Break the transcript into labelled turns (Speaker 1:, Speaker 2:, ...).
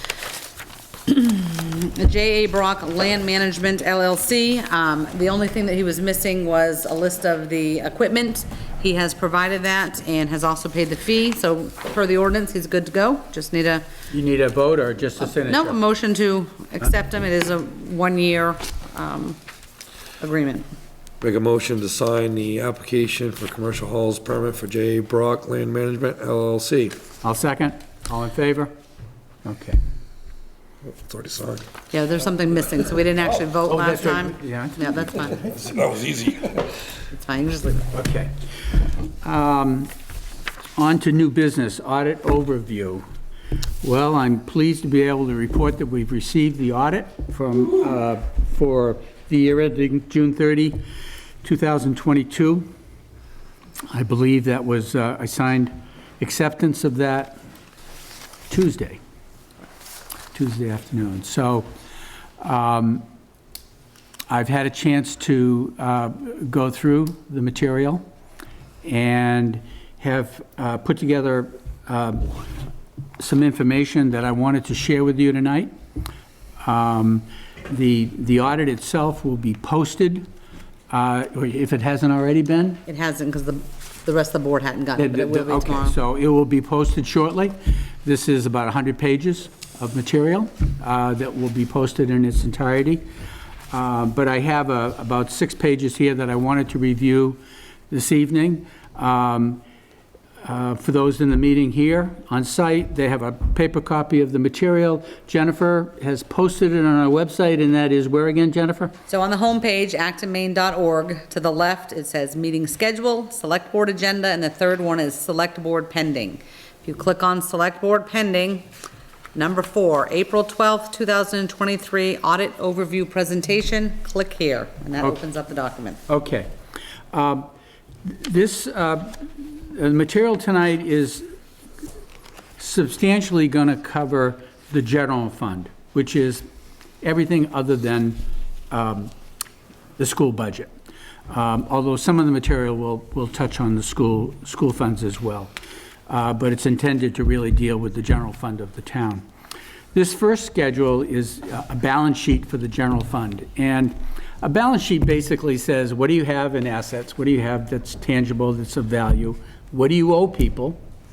Speaker 1: J.A. Brock Land Management LLC. Um, The only thing that he was missing was a list of the equipment. He has provided that and has also paid the fee, so per the ordinance, he's good to go. Just need a,
Speaker 2: You need a vote or just a signature?
Speaker 1: no, a motion to accept him. It is a one-year um, agreement.
Speaker 3: Make a motion to sign the application for commercial halls permit for J. Brock Land Management LLC.
Speaker 2: I'll second. All in favor? Okay.
Speaker 3: It's already signed.
Speaker 1: Yeah, there's something missing, so we didn't actually vote
Speaker 2: Oh,
Speaker 1: last
Speaker 2: that's right.
Speaker 1: time.
Speaker 2: Yeah.
Speaker 1: Yeah, that's fine.
Speaker 3: That was easy.
Speaker 1: It's fine, you just leave it.
Speaker 2: Okay. Um, On to new business, audit overview. Well, I'm pleased to be able to report that we've received the audit from, uh, for the year ending June 30, 2022. I believe that was, uh, I signed acceptance of that Tuesday, Tuesday afternoon. So um, I've had a chance to uh, go through the material and have uh, put together um, some information that I wanted to share with you tonight. Um, The the audit itself will be posted, uh, or if it hasn't already been.
Speaker 1: It hasn't, because the, the rest of the board hadn't gotten it, but it will be
Speaker 2: Okay,
Speaker 1: tomorrow.
Speaker 2: so it will be posted shortly. This is about 100 pages of material uh, that will be posted in its entirety. Uh, But I have uh, about six pages here that I wanted to review this evening. Um, uh, For those in the meeting here on site, they have a paper copy of the material. Jennifer has posted it on our website, and that is where again, Jennifer?
Speaker 1: So on the homepage, actonmain.org, to the left, it says meeting schedule, select board agenda, and the third one is select board pending. If you click on select board pending, number four, April 12th, 2023, audit overview presentation, click here, and
Speaker 2: Oh.
Speaker 1: that opens up the document.
Speaker 2: Okay. Um, This, uh, the material tonight is substantially going to cover the general fund, which is everything other than um, the school budget. Um, Although some of the material will, will touch on the school, school funds as well. Uh, But it's intended to really deal with the general fund of the town. This first schedule is a- a balance sheet for the general fund. And a balance sheet basically says, what do you have in assets? What do you have that's tangible, that's of value? What do you owe people?